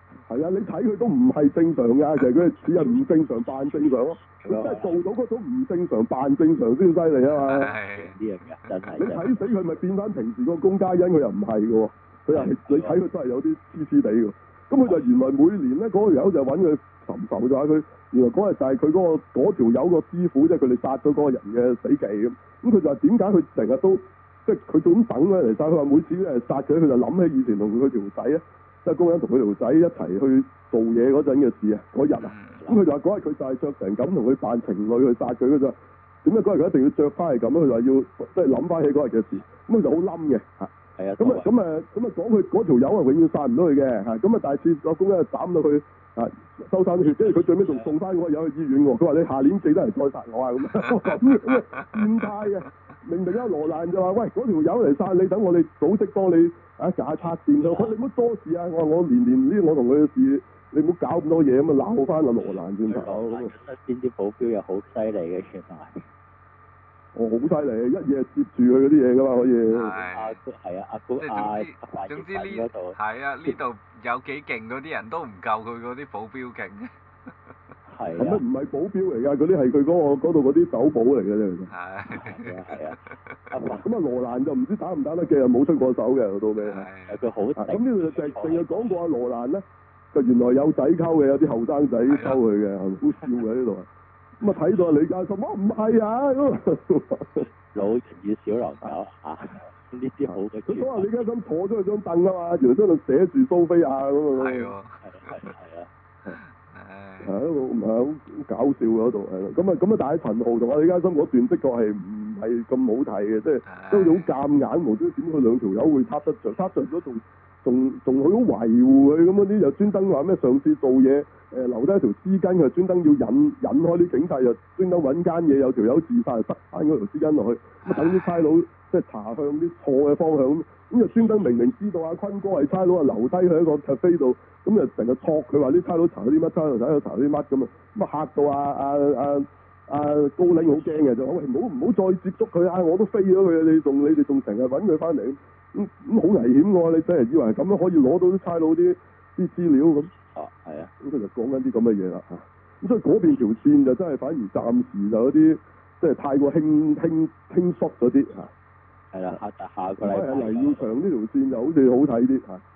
係啊，你睇佢都唔係正常㗎，其實佢只係唔正常扮正常咯。佢真係做到嗰種唔正常扮正常先犀利啊嘛！係呢樣嘢真係你真係睇死佢咪變翻平時個公家欣，佢又唔係嘅喎，佢又係你睇佢真係啊有啲黐黐地嘅。咁佢就原來每年咧嗰條友就揾佢尋仇就話佢原來嗰日就係佢嗰個嗰條友個師傅，即係佢哋殺咗嗰個人嘅死忌咁。咁佢就話點解佢成日都即係佢總等佢嚟殺？佢話每次咧殺佢，佢就諗起以前同佢條仔咧，即係工人同佢條仔一齊去做嘢嗰陣嘅事啊，嗰日啊。嗯咁佢就話嗰日佢就係着成咁同佢扮情侶去殺佢嘅啫。點解嗰日佢一定要着翻係咁啊咧？佢就話要即係諗翻起嗰日嘅事，咁佢就好冧嘅嚇。係啊，咁啊咁咁啊咁啊講佢嗰條友啊永遠殺唔到佢嘅嚇。咁啊但係次個公咧斬到佢啊收曬血，跟住佢最尾仲送翻嗰個友去醫院喎。佢話你下年記得嚟再殺我啊咁啊咁咁啊變態嘅。明明啊羅蘭就話喂嗰條友嚟殺你，等我哋組織幫你啊架拆掂佢。我話你唔好多事啊！我話我年年呢我同佢嘅事。你唔好搞咁多嘢咁啊！鬧翻阿羅蘭轉頭，咁啊邊啲保鏢又好犀利嘅，原來我哦好犀利，一夜接住佢嗰啲嘢噶嘛，可以。阿嗯係。姑係啊，阿姑即係阿總之范總之奕呢嗰度係啊，呢 度有幾勁嗰啲人都唔夠佢嗰啲保鏢勁。咁係樣啊。唔係保鏢嚟㗎，嗰啲係佢嗰個嗰度嗰啲酒保嚟嘅啫。其實係。係啊，阿范咁啊，羅蘭就唔知打唔打得嘅，又冇出過手嘅到尾。啊係。佢好咁呢度就淨淨係係講過阿羅蘭咧，就原來有仔溝嘅，有啲後生仔啊溝佢嘅，好笑 嘅呢度。咁啊睇到阿李嘉欣，我唔係啊， 咁老人與小郎狗啊， 呢啲好嘅佢講話李係嘉欣坐咗佢張凳啊嘛，原來張度寫住蘇菲亞咁啊。係喎。係係啊，係唉啊，唔係好搞笑嗰度係咯。咁啊咁啊，但係陳豪同阿李嘉欣嗰段的確係唔係咁好睇嘅，即係都好似好夾硬，無端端點佢兩條友會插得着，插着咗仲仲仲好維護佢咁嗰啲，又專登話咩上次做嘢誒、呃留低一條絲巾，佢專登要引引開啲警察，又專登揾間嘢有條友自殺，又塞翻嗰條絲巾落去，咁啊等啲差佬即係查向啲錯嘅方向咁。咁就專登明明知道阿坤哥係差佬啊，留低佢喺個 cafe 度，咁就成日戳佢話啲差佬查咗啲乜，差佬查咗查咗啲乜咁啊，咁啊嚇到啊啊啊啊高領好驚嘅就話喂唔好唔好再接觸佢啊，我都飛咗佢啊，你仲你哋仲成日揾佢翻嚟，咁咁好嗯危險喎！你真係以為咁樣可以攞到啲差佬啲啲資料咁，哦係啊，咁佢就講緊啲咁嘅嘢啦嚇。咁所以嗰邊條線就真係反而暫時就有啲即係太過輕輕輕率咗啲嚇。係啦，下下個反而係黎禮耀拜祥呢條線就好似好睇啲嚇。